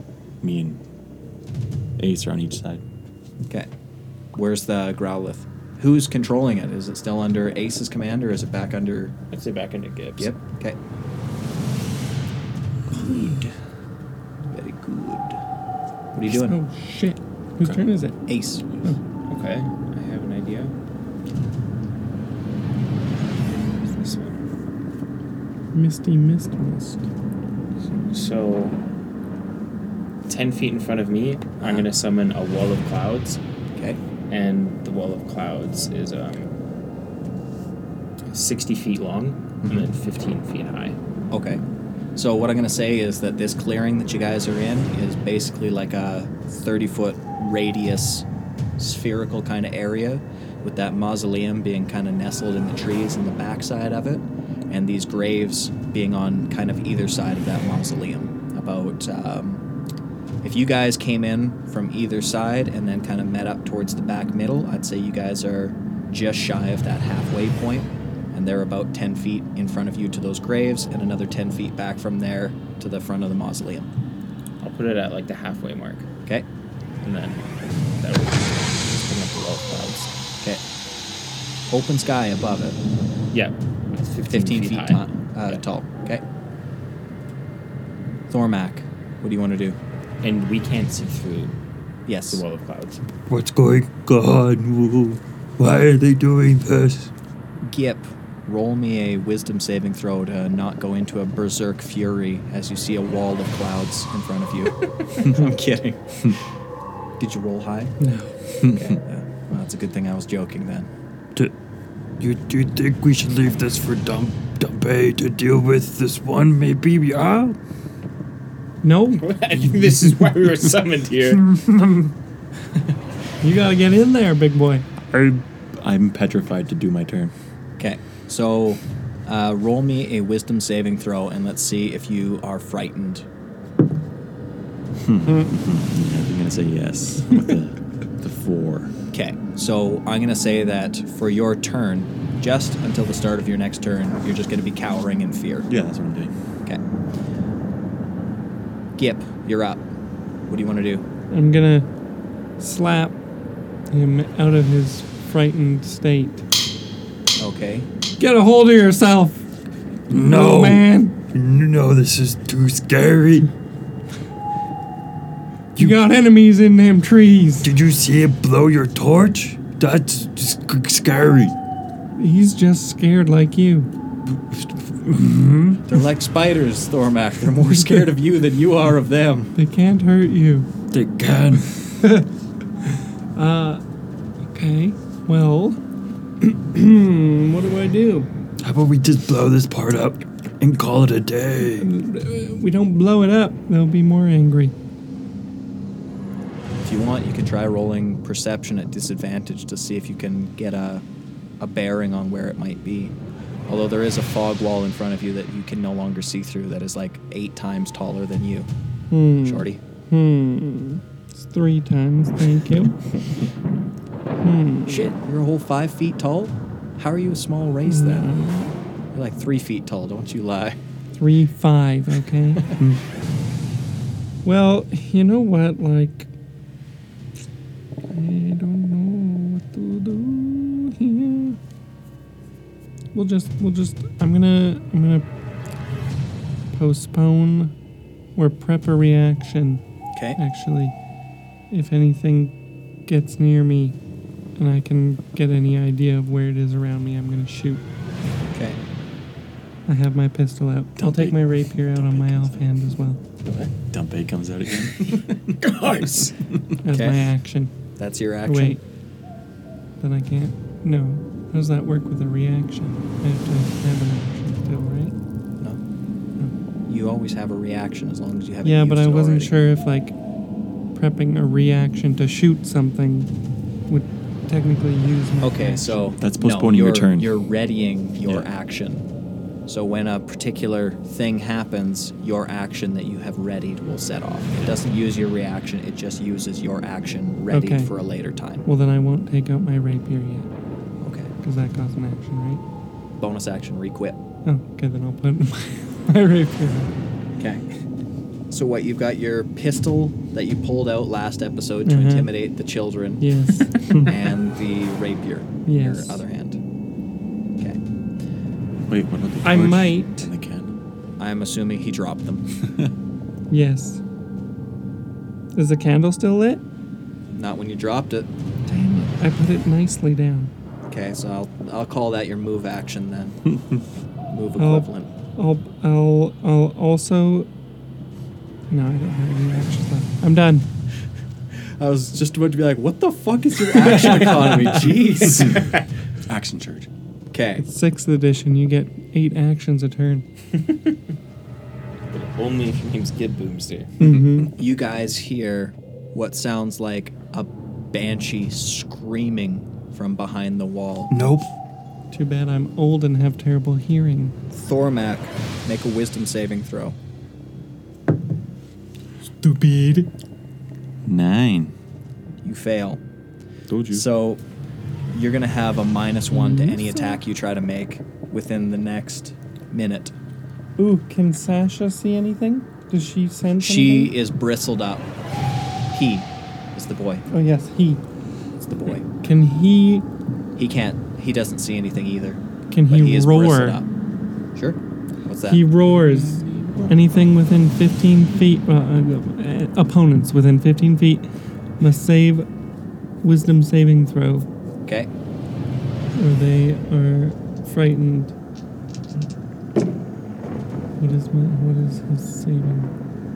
me and Ace are on each side. Okay. Where's the Growlithe? Who's controlling it? Is it still under Ace's command or is it back under I'd say back into Gibbs. Yep. Okay. Good. Very good. What are you doing? Oh shit. Whose turn is it? Ace. Okay. I have an idea. Where's This one. Misty Mist Mist. So, 10 feet in front of me, I'm going to summon a wall of clouds. Okay. and the wall of clouds is um, 60 feet long and then Mm-hmm. 15 feet high. Okay. So what I'm gonna say is that this clearing that you guys are in is basically like a 30 foot radius, spherical kind of area, with that mausoleum being kind of nestled in the trees in the backside of it, and these graves being on kind of either side of that mausoleum. About um, if you guys came in from either side and then kind of met up towards the back middle, I'd say you guys are just shy of that halfway point, and they're about 10 feet in front of you to those graves, and another 10 feet back from there to the front of the mausoleum. I'll put it at like the halfway mark, Okay? and then that will just bring up the wall of clouds. Okay. Open sky above it, Yeah, it's 15, 15 feet, feet, high. ti- uh, Yeah. tall. Okay. Thormac, what do you want to do? and we can't see through Yes. the wall of clouds. What's going on? Why are they doing this? Gip, roll me a wisdom saving throw to not go into a berserk fury as you see a wall of clouds in front of you. I'm kidding. Did you roll high? No. okay. yeah. Well, that's a good thing I was joking then. Do you, do you think we should leave this for Dom, Dombe to deal with this one? Maybe, yeah? No, I think this is why we were summoned here. you gotta get in there, big boy. I, I'm petrified to do my turn. Okay. So uh, roll me a wisdom saving throw and let's see if you are frightened. Yeah, I'm gonna say yes with the, the four. Okay, so I'm going to say that for your turn, just until the start of your next turn, you're just going to be cowering in fear. Yeah, that's what I'm doing. Okay. Gip, you're up. What do you want to do? I'm gonna slap him out of his frightened state. Okay. Get a hold of yourself, Oh, No, man. No, this is too scary. You got enemies in them trees. Did you see it blow your torch? That's just c- scary. He's just scared like you. They're like spiders, Thormac. They're more scared of you than you are of them. They can't hurt you. They can. Okay. Well, what do I do? How about we just blow this part up and call it a day? We don't blow it up. They'll be more angry. If you want, you can try rolling perception at disadvantage to see if you can get a, a bearing on where it might be. Although there is a fog wall in front of you that you can no longer see through that is like eight times taller than you, Shorty. Hmm. It's three times. Thank you. Shit, you're a whole five feet tall? How are you a small race then? You're like three feet tall, don't you lie. Three five. Okay. well, you know what? Like, I don't know what to do here. We'll just, we'll just. I'm gonna, I'm gonna postpone or prep a reaction. Okay. Actually, if anything gets near me and I can get any idea of where it is around me, I'm gonna shoot. Okay. I have my pistol out. I'll Don't take take- my rapier out on don't my take elf hand as well Dumpe comes out again. Guys. as Okay. my action. That's your Oh, action. Wait, then I can't. No, how does that work with a reaction? I have to have an action still, right? No. You always have a reaction as long as you have yeah, but I wasn't sure if like prepping a reaction to shoot something would technically use my. Okay, action. so That's no, postponing your you're- turn. You're readying your Yeah. action. So when a particular thing happens, your action that you have readied will set off. It doesn't use your reaction; it just uses your action readied Okay. for a later time. Well, then I won't take out my rapier yet Okay. because that costs an action, right? Bonus action: requip. Oh, okay, then I'll put my, my rapier. out. Okay. So what you've got your pistol that you pulled out last episode to Mhm. intimidate the children. Yes. and the rapier in Yes. your other hand. Okay. Wait, what about the I torch might. And the can? I'm assuming he dropped them. yes. Is the candle still lit? Not when you dropped it. Damn it. I put it nicely down. Okay, so I'll I'll call that your move action then. move I'll- equivalent. I'll, I'll, I'll also. No, I don't have any actions left. I'm done. I was just about to be like, what the fuck is your action economy? Jeez. Action church. Okay. Sixth edition, you get eight actions a turn. But only if your name's Gid Boomster. You guys hear what sounds like a banshee screaming from behind the wall. Nope. Too bad I'm old and have terrible hearing. Thormac, make a wisdom saving throw. Stupid. Nine. You fail. Told you. So you're going to have a minus one Mm-hmm. to any attack you try to make within the next minute. Ooh, can Sasha see anything? Does she sense She anything? is bristled up. He is the boy. Oh, yes, he. It's the boy. Can he. He can't. He doesn't see anything either. Can But he, he, is roar? bristled up. Sure. What's that? He roars. Anything within 15 feet, uh, uh, opponents within 15 feet, must save wisdom saving throw, okay. or they are frightened. What is my? What is his saving?